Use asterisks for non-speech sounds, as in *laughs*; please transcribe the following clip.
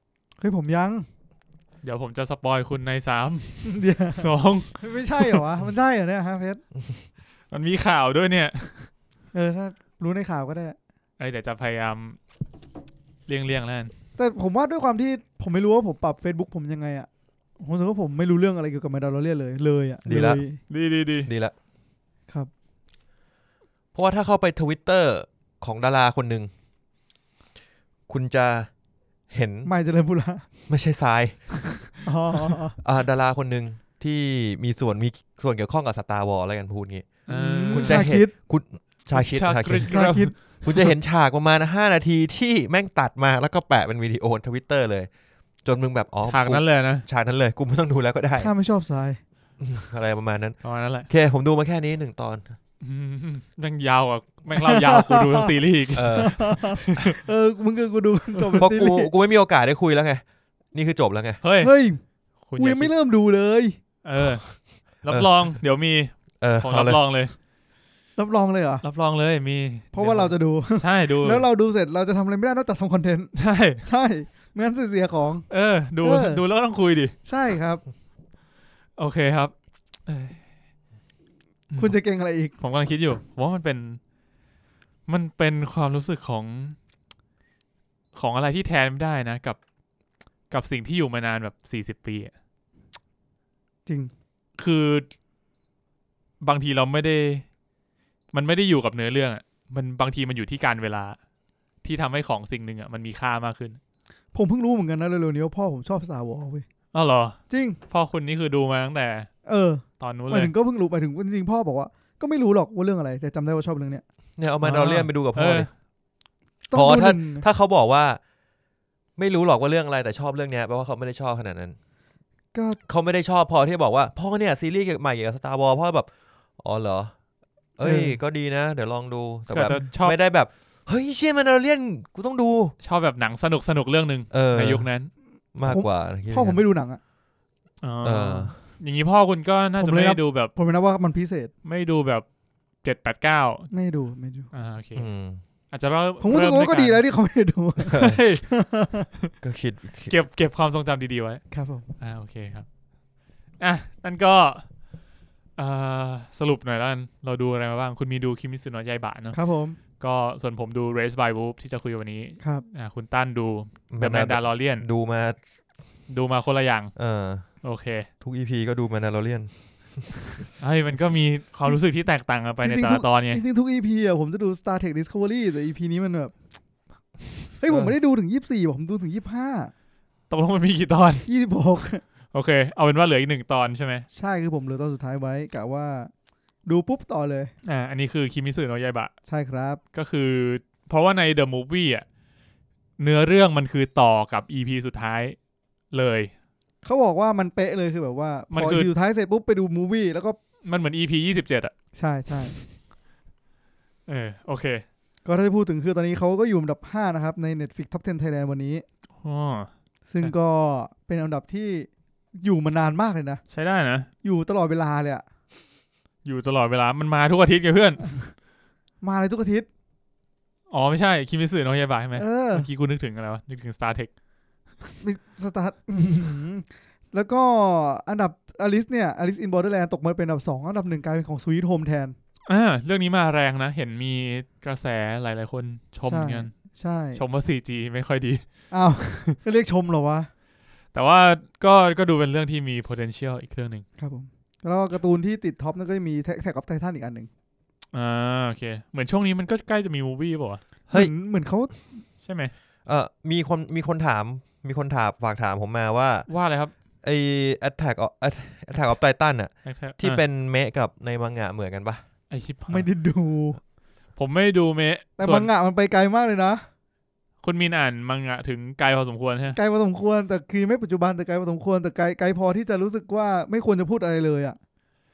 เฮ้ยผมยัง *laughs* เดี๋ยวผมจะสปอยคุณในสาม *laughs* เดี๋ยว สอง ไม่ใช่เหรอวะ มันใช่เหรอเนี่ยฮะเพชร มันมีข่าวด้วยเนี่ย เออถ้ารู้ในข่าวก็ได้ เอ้ยเดี๋ยวจะพยายามเลี่ยงๆแล้วกัน แต่ผมว่าด้วยความที่ผมไม่รู้ว่าผมปรับ Facebook ผมยังไงอะ ผมรู้สึกว่าผมไม่รู้เรื่องอะไรเกี่ยวกับมาดาโลเรียนเลยเลยอ่ะ ดีละ เย ดีดีดี ดีละ ครับ เพราะว่าถ้าเข้าไปทวิตเตอร์ของดาราคนหนึ่งคุณจะเห็น ไม่เจริญบุระ ไม่ใช่ทราย อ๋ออ๋ออ๋อ อ่าดาราคนหนึ่งที่มีส่วนมีส่วนเกี่ยวข้องกับสตาร์วอลอะไรกันพูดงี้ เออ คุณ ชา จะเห็น คิด คุณชาคิด ชา ชา ค คิ ริ ด ส ชาคิด คุณจะเห็นฉากประมาณ 5 นาทีที่แม่งตัดมาแล้วก็แปะเป็นวิดีโอทวิตเตอร์เลย จนมึงแบบอ๋อ ฉากนั้นเลยนะ ฉากนั้นเลยกูไม่ต้องดูแล้วก็ได้ ข้าไม่ชอบสาย อะไรประมาณนั้น ประมาณนั้นแหละ *laughs* โอเค ผมดูมาแค่นี้หนึ่งตอน อืมแม่งยาวอ่ะแม่งเล่ายาวกูดูทั้งซีรีส์อีก เออ เออมึงก็กูดูจบ เพราะ ซี กู รีส์ กูไม่มีโอกาสได้คุยแล้วไง นี่คือจบแล้วไง เฮ้ย เฮ้ย คุณ กู อ ยั ย่างคิ ไม่ ด เริ่มดูเลย เออรับรองเดี๋ยวมี เออ ผม เอา รับ เลย รองเลย รับรองเลยเหรอ รับรองเลยมี เพราะว่าเราจะดู ใช่ดู แล้วเราดูเสร็จเราจะทำอะไรไม่ได้นอกจากทำคอนเทนต์ ใช่ ใช่ไม่งั้นเสียของ เออ ดู เออ ดูแล้วก็ต้องคุยดิ ใช่ครับ โอเคครับเอ้ย คุณจะเก่งอะไรอีก ผมกำลังคิดอยู่ว่ามันเป็น มันเป็นความรู้สึกของ ของอะไรที่แทนไม่ได้นะ กับ กับสิ่งที่อยู่มานานแบบสี่สิบ40 ปีอะ จริง คือ บางทีเราไม่ได้ มันไม่ได้อยู่กับเนื้อเรื่องอะมันบางทีมันอยู่ที่การเวลา ที่ทำให้ของสิ่งหนึ่งอะมันมีค่ามากขึ้น ผมเพิ่งรู้เหมือนกันนะเร็วๆนี้ว่าพ่อผมชอบ Star Wars เว้ย อ้าวเหรอ จริง พ่อคุณนี่คือดูมาตั้งแต่ เออ ตอนนู้น ห เล มาย ย ถึงก็เพิ่งรู้หมายถึงจริงๆพ่อบอกว่า ก็ไม่รู้หรอกว่าเรื่องอะไร แต่จำได้ว่าชอบเรื่องเนี้ย เนี่ยเอามาดอลเลียนไปดูกับพ่อเลย ต้อง อ๋อ ดูหนึ่ง ถ้าเขาบอกว่า ไม่รู้หรอกว่าเรื่องอะไรแต่ชอบเรื่องเนี้ยแปลว่าเขาไม่ได้ชอบขนาดนั้น ก็ เขาไม่ได้ชอบพอที่จะบอกว่าพ่อเนี่ยซีรีส์เกี่ยวกับใหม่เกี่ยวกับสตาร์วอลพ่อแบบอ๋อเหรอ เอ้ย ก็ดีนะ เดี๋ยวลองดูแต่แบบ แต่ชอบ ไม่ได้แบบเฮ้ยเชี่ยมันดอลเลียนกูต้องดู ชอบแบบหนังสนุกสนุกเรื่องหนึ่ง เออ ในยุคนั้น มากกว่า พ่อผมไม่ดูหนังอ่ะ อ๋อ เออ อย่างนี้พ่อคุณก็น่า ผ จะ มเลย ไม่ นะ ได้ดูแบบ ผมเลยนะว่ามันพิเศษ ไม่ดูแบบเจ็ดแปดเก้า ไม่ดูไม่ดู อ่าโอเค อืม อาจจะเริ่ม ผมรู้สึกว่าก็ดีแล้วที่เขาไม่ได้ดู เฮ้ย *laughs* ก็คิดคิด เก็บเก็บความทรงจำดีๆไว้ ครับผม อ่าโอเคครับอ่ะนั่นก็เอ่อสรุปหน่อยละกันเราดูอะไรมาบ้าง คุณมีดูคิมิสุโนะยายบะเนาะ ครับผม ก็ส่วนผมดู Race by Wolf ที่จะคุยวันนี้ ครับ อ่าคุณตั้นดู มั The น Mandalorian ดูมา ดูมาคนละอย่าง เออ โอเค ทุกอีพีก็ดูมาดอลเลียน เฮ้ยมันก็มีความรู้สึกที่แตกต่างกันไปในแต่ละตอนไง จริงๆทุก EP อ่ะผมจะดู Star Trek Discovery แต่ EP นี้มันแบบเฮ้ยผมไม่ได้ดูถึง 24ว่ะผมดูถึง 25 ตกลงมันมีกี่ตอน 26 โอเค เอาเป็นว่าเหลืออีกหนึ่งตอนใช่ไหม ใช่คือผมเหลือตอนสุดท้ายไว้กะว่า ดูปุ๊บต่อเลย อ่า อันนี้คือคิมิสึโนะยายบะ ใช่ครับ ก็คือ เพราะว่าใน The Movie อ่ะ เนื้อเรื่องมันคือต่อกับ EP สุดท้ายเลย เขาบอกว่ามันเป๊ะเลยคือแบบว่าพ มัน อ คือ อยู่ท้ายเสร็จปุ๊บไปดูมูวี่แล้วก็ มันเหมือน EP ยี่สิบเจ็ดอ่ะ ใช่ใช่ เออ โอเค ก็ถ้าจะพูดถึงคือตอนนี้เขาก็อยู่อันดับ 5 นะครับ ใน Netflix Top 10 Thailand วันนี้ อ๋อ ซึ่งก็เป็นอันดับที่อยู่มานานมากเลยนะ ใช้ได้นะ อยู่ตลอดเวลาเลยอะ อยู่ตลอดเวลา มันมาทุกอาทิตย์ไงเพื่อน มาเลยทุกอาทิตย์ อ๋อ ไม่ใช่ คิมิสึโนะยายบะใช่ไหม เออ เมื่อกี้กูนึกถึงอะไรวะ นึกถึง Star Trek มีสตาร์ทอื้อหือแล้วก็อันดับอลิสเนี่ยอลิสอินบอร์เดอร์แลนด์ตกมาเป็นอันดับสองอันดับหนึ่งกลายเป็นของสวีทโฮมแทน อ่า เรื่องนี้มาแรงนะ เห็นมีกระแสหลาย ๆ คนชมเหมือนกัน ใช่ ชมว่า 4G ไม่ค่อยดี อ้าว *laughs* ก็เรียกชมเหรอวะ แต่ว่าก็ ก็ดูเป็นเรื่องที่มี potential อีกเรื่องหนึ่ง ครับผม แล้วก็การ์ตูนที่ติดท็อปนั่นก็จะมีแท็กออฟไททันอีกอันหนึ่ง อ่าโอเค เหมือนช่วงนี้มันก็ใกล้จะมีมูวี่ป่ะวะ เฮ้ย หมือนเหมือนเขา ใช่ไหม เออมีคนมีคนถามมีคนถามฝากถามผมมาว่า ว่าอะไรครับ ไอ้ Attack of Attack of Titan อะที่ อ่ะ เป็นเมะกับในมังงะเหมือนกันปะ ไอชิปหาย ไม่ได้ดู ผมไม่ดูเมะ แต่ ส่ว มัน งงะมันไปไกลมากเลยนะ คุณมินอ่านมังงะถึงไกลพอสมควรใช่ไหม ไกลพอสมควรแต่คือไม่ปัจจุบันแต่ไกลพอสมควรแต่ไกลไกลพอที่จะรู้สึกว่าไม่ควรจะพูดอะไรเลยอ่ะ